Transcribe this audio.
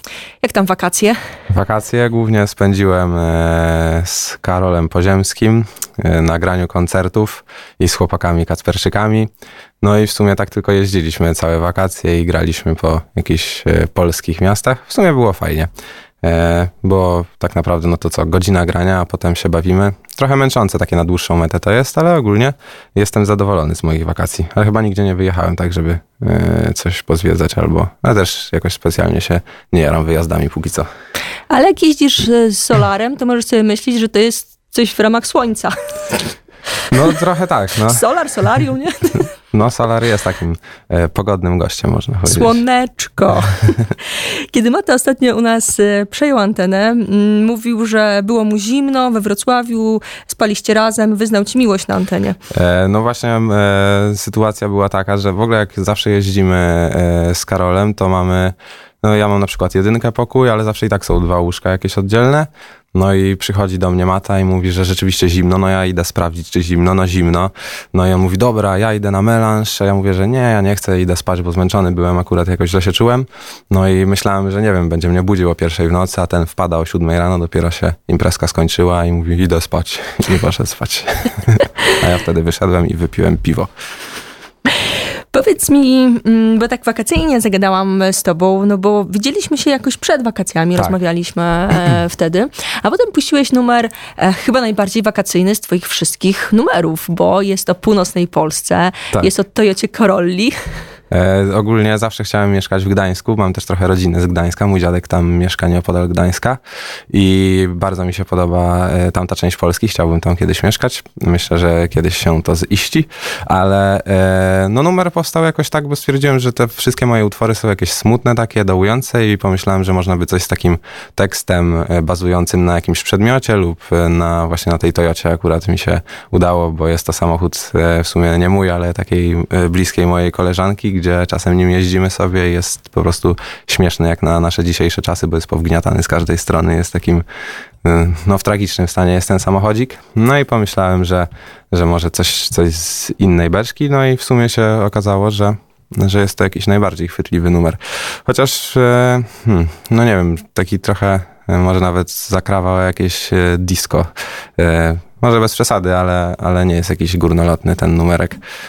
Jak tam wakacje? Wakacje głównie spędziłem e, z Karolem Poziemskim e, na graniu koncertów i z chłopakami No i w sumie tak tylko jeździliśmy całe wakacje i graliśmy po jakichś e, polskich miastach. W sumie było fajnie, e, bo tak naprawdę no to co, godzina grania, a potem się bawimy. Trochę męczące takie na dłuższą metę to jest, ale ogólnie jestem zadowolony z moich wakacji. Ale chyba nigdzie nie wyjechałem tak, żeby e, coś pozwiedzać albo, ale też jakoś specjalnie się nie jaram wyjazdami póki co. Ale jak jeździsz z solarem, to możesz sobie myśleć, że to jest coś w ramach słońca. No trochę tak, no. Solar, solarium, nie? No, Solar jest takim e, pogodnym gościem, można powiedzieć. Słoneczko. Kiedy Mata ostatnio u nas e, przejął antenę, m, mówił, że było mu zimno we Wrocławiu, spaliście razem, wyznał ci miłość na antenie. E, no właśnie e, sytuacja była taka, że w ogóle jak zawsze jeździmy e, z Karolem, to mamy, no ja mam na przykład jedynkę pokój, ale zawsze i tak są dwa łóżka jakieś oddzielne. No i przychodzi do mnie Mata i mówi, że rzeczywiście zimno, no ja idę sprawdzić, czy zimno, no zimno. No i on mówi, dobra, ja idę na melanż, a ja mówię, że nie, ja nie chcę, idę spać, bo zmęczony byłem, akurat jakoś źle się czułem. No i myślałem, że nie wiem, będzie mnie budził o pierwszej w nocy, a ten wpada o siódmej rano, dopiero się imprezka skończyła i mówi, idę spać. Nie poszedł spać. a ja wtedy wyszedłem i wypiłem piwo. Powiedz mi, mm, bo tak wakacyjnie zagadałam z tobą, no bo widzieliśmy się jakoś przed wakacjami, Tak. rozmawialiśmy e, wtedy, a potem puściłeś numer e, chyba najbardziej wakacyjny z twoich wszystkich numerów, bo jest o północnej Polsce, Tak. jest o Toyocie Corolli. E, ogólnie zawsze chciałem mieszkać w Gdańsku. Mam też trochę rodziny z Gdańska. Mój dziadek tam mieszka nieopodal Gdańska i bardzo mi się podoba e, tamta część Polski. Chciałbym tam kiedyś mieszkać. Myślę, że kiedyś się to ziści, ale e, no numer powstał jakoś tak, bo stwierdziłem, że te wszystkie moje utwory są jakieś smutne, takie dołujące i pomyślałem, że można by coś z takim tekstem e, bazującym na jakimś przedmiocie lub e, na właśnie na tej Toyocie akurat mi się udało, bo jest to samochód e, w sumie nie mój, ale takiej bliskiej mojej koleżanki, gdzie czasem nim jeździmy sobie jest po prostu śmieszny jak na nasze dzisiejsze czasy, bo jest powgniatany z każdej strony, jest takim e, no w tragicznym stanie jest ten samochodzik. No i pomyślałem, że, że może coś, coś z innej beczki, no i w sumie się okazało, że że jest to jakiś najbardziej chwytliwy numer. Chociaż, e, hmm, no nie wiem, taki trochę e, może nawet zakrawał jakieś disco. Może bez przesady, ale, ale nie jest jakiś górnolotny ten numerek.